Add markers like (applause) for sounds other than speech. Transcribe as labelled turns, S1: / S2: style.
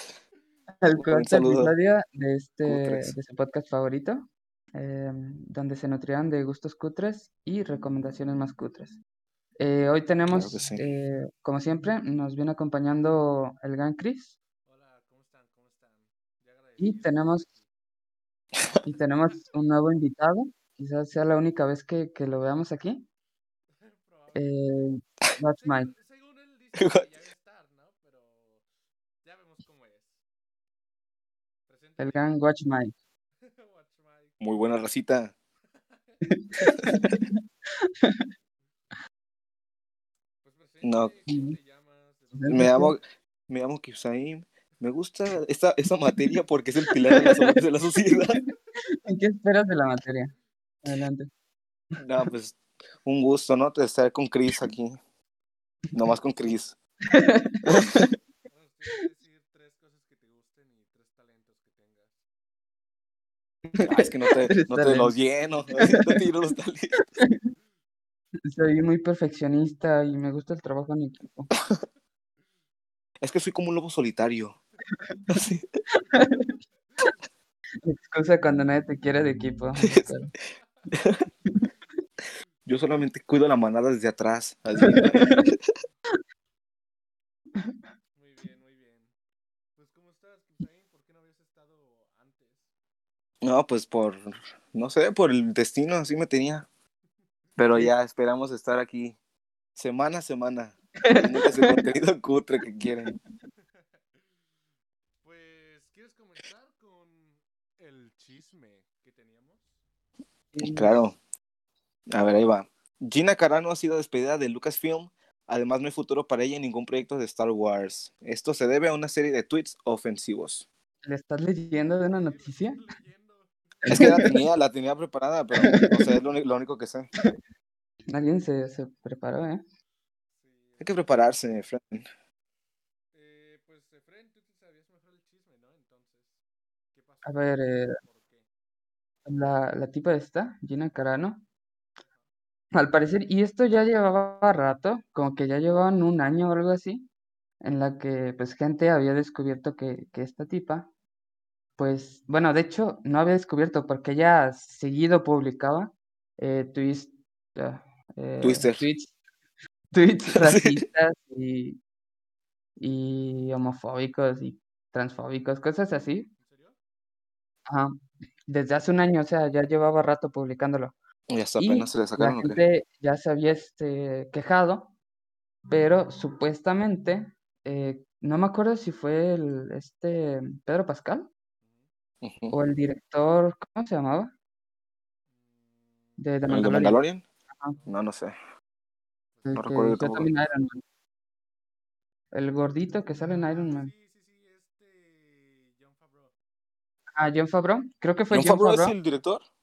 S1: al cuarto episodio de este, de este podcast favorito, em, donde se nutrirán de gustos cutres y recomendaciones más cutres. Eh, hoy tenemos, eh, como siempre, nos viene acompañando el gran Chris.
S2: Hola, ¿cómo están? ¿Cómo están?
S1: Y tenemos, y tenemos un nuevo invitado, quizás sea la única vez que, que lo veamos aquí. (laughs) Eh, Mike.
S2: Según él dice que ya va a estar, ¿no? Pero ya vemos cómo es.
S1: El gran Watch Mike.
S3: Muy buena racita. Pues no. Me llamo, me llamo Kipsaim. Me gusta esta, esta materia porque es el pilar de la, de la sociedad. (laughs)
S1: ¿Qué esperas de la materia? Adelante.
S3: No, pues un gusto, ¿no? Estar con Chris aquí. Nomás con Chris. (laughs) Ah, es que no te, (laughs) no te los lleno, no (laughs) tiro los talentos.
S1: Soy muy perfeccionista y me gusta el trabajo en equipo. (laughs)
S3: Es que soy como un lobo solitario.
S1: Excusa cuando nadie te quiere de equipo.
S3: Yo solamente cuido la manada desde atrás
S2: bien, muy bien. Pues, ¿cómo estás, ¿Por qué no habías estado antes?
S3: No, pues por, no sé, por el destino, así me tenía. Pero ya esperamos estar aquí semana a semana. ese (laughs) contenido cutre que quieren. (laughs)
S2: Pues, ¿quieres comenzar con el chisme que teníamos?
S3: Claro. A ver, ahí va. Gina Carano ha sido despedida de Lucasfilm. Además, no hay futuro para ella en ningún proyecto de Star Wars. Esto se debe a una serie de tweets ofensivos.
S1: ¿Le estás leyendo de una noticia?
S3: Es que la (laughs) tenía, la tenía preparada, pero no sé, es lo, único que sé.
S1: Alguien se, se preparó, ¿eh?
S3: Hay que prepararse,
S2: Fren. Eh, pues, Fren, tú sabías mejor el chisme, ¿no? Entonces, ¿qué pasó?
S1: A ver, eh, la, la tipa esta, Gina Carano, al parecer, y esto ya llevaba rato, como que ya llevaban un año o algo así, en la que pues gente había descubierto que, que esta tipa, pues, bueno, de hecho, no había descubierto porque ella seguido publicaba eh, tweets, ah, eh, tweets, (laughs) tweets (laughs) racistas y, y homofóbicos y transfóbicos, cosas así. Ajá. Desde hace un año, o sea, ya llevaba rato publicándolo.
S3: Y hasta apenas se le sacaron.
S1: La gente ya se había este, quejado, pero supuestamente, eh, no me acuerdo si fue el, este Pedro Pascal o el director, ¿cómo se llamaba?
S3: De, de Mandalorian. No, no sé. no recuerdo también Iron
S1: Man. El gordito que sale en Iron Man. Sí, sí, sí, este John Favreau. Ah, John Favreau. Creo que fue
S3: John, John Favreau. es el director?